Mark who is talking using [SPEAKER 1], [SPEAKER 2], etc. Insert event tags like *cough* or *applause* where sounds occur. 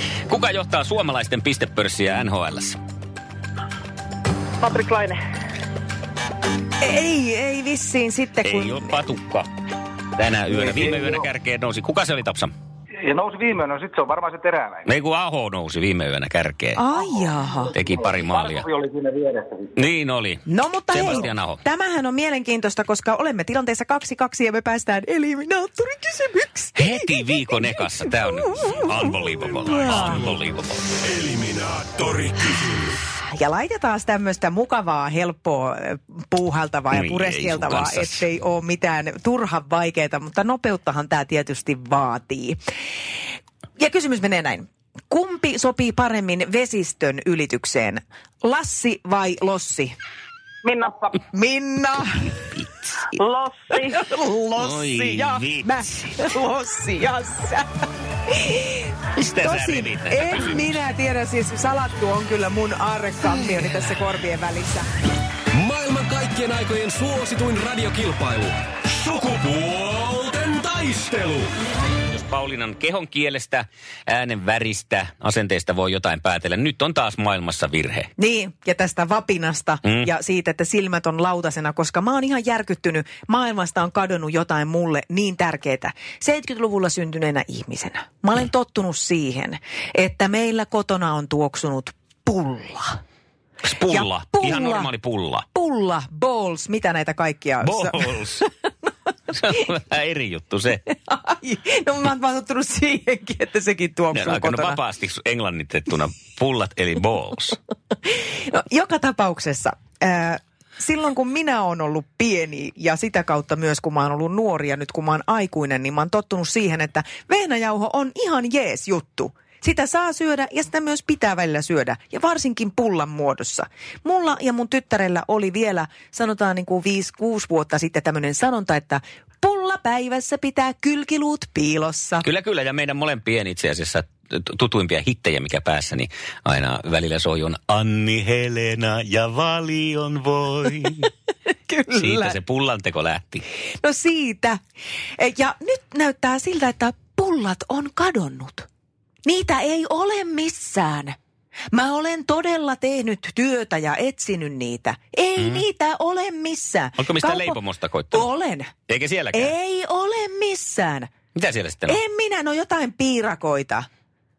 [SPEAKER 1] Kuka johtaa suomalaisten pistepörssiä NHLssä?
[SPEAKER 2] Patrik Laine.
[SPEAKER 3] Ei, ei vissiin sitten, kun...
[SPEAKER 1] Ei ole patukka. Tänä yönä, viime yönä kärkeen nousi. Kuka se oli Tapsa?
[SPEAKER 4] Ja nousi viimeinen, no sit se on varmaan se teräväinen.
[SPEAKER 1] Ei kun Aho nousi viime yöna kärkeen.
[SPEAKER 3] Ai jaha.
[SPEAKER 1] Teki pari maalia.
[SPEAKER 4] Se oli siinä vieressä.
[SPEAKER 1] Niin oli.
[SPEAKER 3] No mutta
[SPEAKER 1] Sebastian
[SPEAKER 3] hei,
[SPEAKER 1] Aho.
[SPEAKER 3] tämähän on mielenkiintoista, koska olemme tilanteessa 2-2 ja me päästään eliminaattorikysymyksi.
[SPEAKER 1] Heti viikon ekassa. Tää on unbelievable. Unbelievable.
[SPEAKER 5] Eliminaattori.
[SPEAKER 3] Ja laitetaan tämmöistä mukavaa, helppoa, äh, puuhaltavaa ja
[SPEAKER 1] Ei, ei sun
[SPEAKER 3] pureskeltavaa,
[SPEAKER 1] kanssa.
[SPEAKER 3] ettei ole mitään turhan vaikeaa, mutta nopeuttahan tämä tietysti vaatii. Ja kysymys menee näin. Kumpi sopii paremmin vesistön ylitykseen? Lassi vai Lossi?
[SPEAKER 2] Minna.
[SPEAKER 3] Minna,
[SPEAKER 2] Lossi.
[SPEAKER 3] Lossi ja
[SPEAKER 1] Oi vitsi.
[SPEAKER 3] mä, Lossi ja sä.
[SPEAKER 1] Mistä sä
[SPEAKER 3] Tosin
[SPEAKER 1] revit näitä
[SPEAKER 3] en minä tiedä, siis salattu on kyllä mun arkampioni tässä korvien välissä.
[SPEAKER 6] Maailman kaikkien aikojen suosituin radiokilpailu. Sukupuolten taistelu.
[SPEAKER 1] Jos Paulinan kehon kielestä, äänen väristä, asenteesta voi jotain päätellä. Nyt on taas maailmassa virhe.
[SPEAKER 3] Niin, ja tästä vapinasta mm. ja siitä, että silmät on lautasena, koska mä oon ihan järkyttynyt. Maailmasta on kadonnut jotain mulle niin tärkeää. 70-luvulla syntyneenä ihmisenä. Mä olen mm. tottunut siihen, että meillä kotona on tuoksunut pulla.
[SPEAKER 1] Pulla,
[SPEAKER 3] Ja pulla.
[SPEAKER 1] ihan normaali pulla.
[SPEAKER 3] Pulla, balls, mitä näitä kaikkia *laughs*
[SPEAKER 1] Balls. Se on vähän eri juttu se.
[SPEAKER 3] Ai, no mä oon vaan tottunut siihenkin, että sekin
[SPEAKER 1] Ne
[SPEAKER 3] tuoksuu
[SPEAKER 1] on alkanut
[SPEAKER 3] kotona.
[SPEAKER 1] vapaasti englannitettuna pullat eli
[SPEAKER 3] *laughs*
[SPEAKER 1] balls.
[SPEAKER 3] No, joka tapauksessa, ää, silloin kun minä olen ollut pieni ja sitä kautta myös kun mä oon ollut nuori ja nyt kun mä oon aikuinen, niin mä oon tottunut siihen, että vehnäjauho on ihan jees juttu. Sitä saa syödä ja sitä myös pitää välillä syödä, ja varsinkin pullan muodossa. Mulla ja mun tyttärellä oli vielä, sanotaan niin kuin 5-6 vuotta sitten tämmöinen sanonta, että pulla päivässä pitää kylkiluut piilossa.
[SPEAKER 1] Kyllä, kyllä. Ja meidän molempien itse asiassa t- tutuimpia hittejä, mikä päässä, niin aina välillä soi on Anni Helena ja
[SPEAKER 3] *laughs*
[SPEAKER 1] Valion voi.
[SPEAKER 3] Kyllä.
[SPEAKER 1] Siitä se pullanteko lähti.
[SPEAKER 3] No siitä. E, Ja nyt näyttää siltä, että pullat on kadonnut. Niitä ei ole missään. Mä olen todella tehnyt työtä ja etsinyt niitä. Ei mm. niitä ole missään.
[SPEAKER 1] Mm-hmm. Onko mistään leipomosta koittanut?
[SPEAKER 3] Olen.
[SPEAKER 1] Eikä sielläkään.
[SPEAKER 3] Ei ole missään.
[SPEAKER 1] Mitä siellä sitten on?
[SPEAKER 3] En minä, no jotain piirakoita